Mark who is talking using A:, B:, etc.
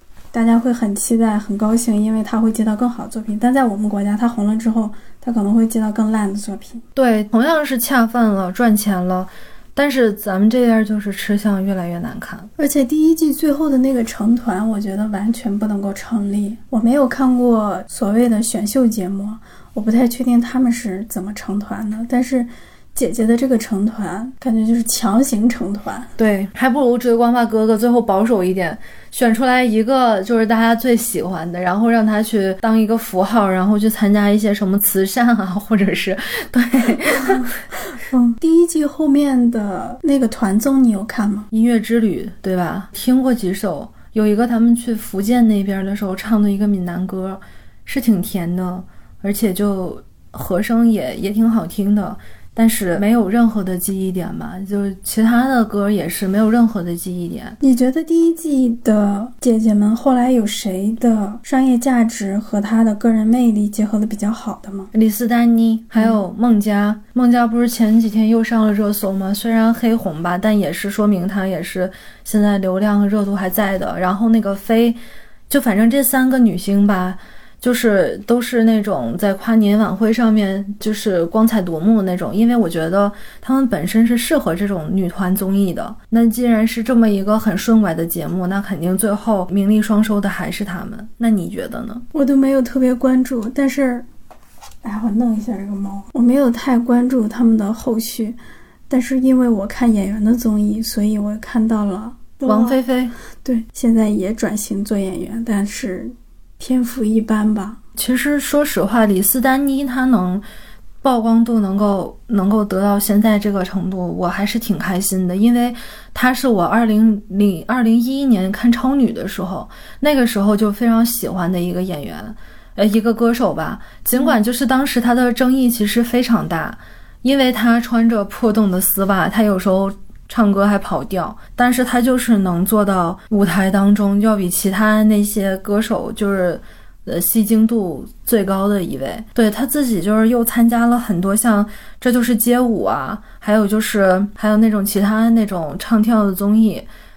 A: 大家会很期待、很高兴，因为他会接到更好的作品。但在我们国家，他红了之后，他可能会接到更烂的作品。
B: 对，同样是恰饭了、赚钱了。但是咱们这边就是吃相越来越难看。
A: 而且第一季最后的那个成团，我觉得完全不能够成立。我没有看过所谓的选秀节目，我不太确定他们是怎么成团的，但是。姐姐的这个成团，感觉就是强行成团，
B: 对，还不如追光发哥哥最后保守一点，选出来一个就是大家最喜欢的，然后让他去当一个符号，然后去参加一些什么慈善啊，或者是 对，
A: 嗯，第一季后面的那个团综你有看吗？
B: 音乐之旅，对吧？听过几首，有一个他们去福建那边的时候唱的一个闽南歌，是挺甜的，而且就和声也也挺好听的。但是没有任何的记忆点吧，就是其他的歌也是没有任何的记忆点。
A: 你觉得第一季的姐姐们后来有谁的商业价值和她的个人魅力结合的比较好的吗？
B: 李斯丹妮，还有孟佳。孟佳不是前几天又上了热搜吗？虽然黑红吧，但也是说明她也是现在流量和热度还在的。然后那个飞，就反正这三个女星吧。就是都是那种在跨年晚会上面就是光彩夺目的那种，因为我觉得他们本身是适合这种女团综艺的。那既然是这么一个很顺拐的节目，那肯定最后名利双收的还是他们。那你觉得呢？
A: 我都没有特别关注，但是，哎，我弄一下这个猫，我没有太关注他们的后续。但是因为我看演员的综艺，所以我看到了
B: 王菲菲，
A: 对，现在也转型做演员，但是。天赋一般吧。
B: 其实说实话，李斯丹妮她能曝光度能够能够得到现在这个程度，我还是挺开心的。因为她是我二零零二零一一年看超女的时候，那个时候就非常喜欢的一个演员，呃，一个歌手吧。尽管就是当时她的争议其实非常大，因为她穿着破洞的丝袜，她有时候。唱歌还跑调，但是他就是能做到舞台当中要比其他那些歌手就是，呃，吸睛度最高的一位。对他自己就是又参加了很多像《这就是街舞》啊，还有就是还有那种其他那种唱跳的综艺，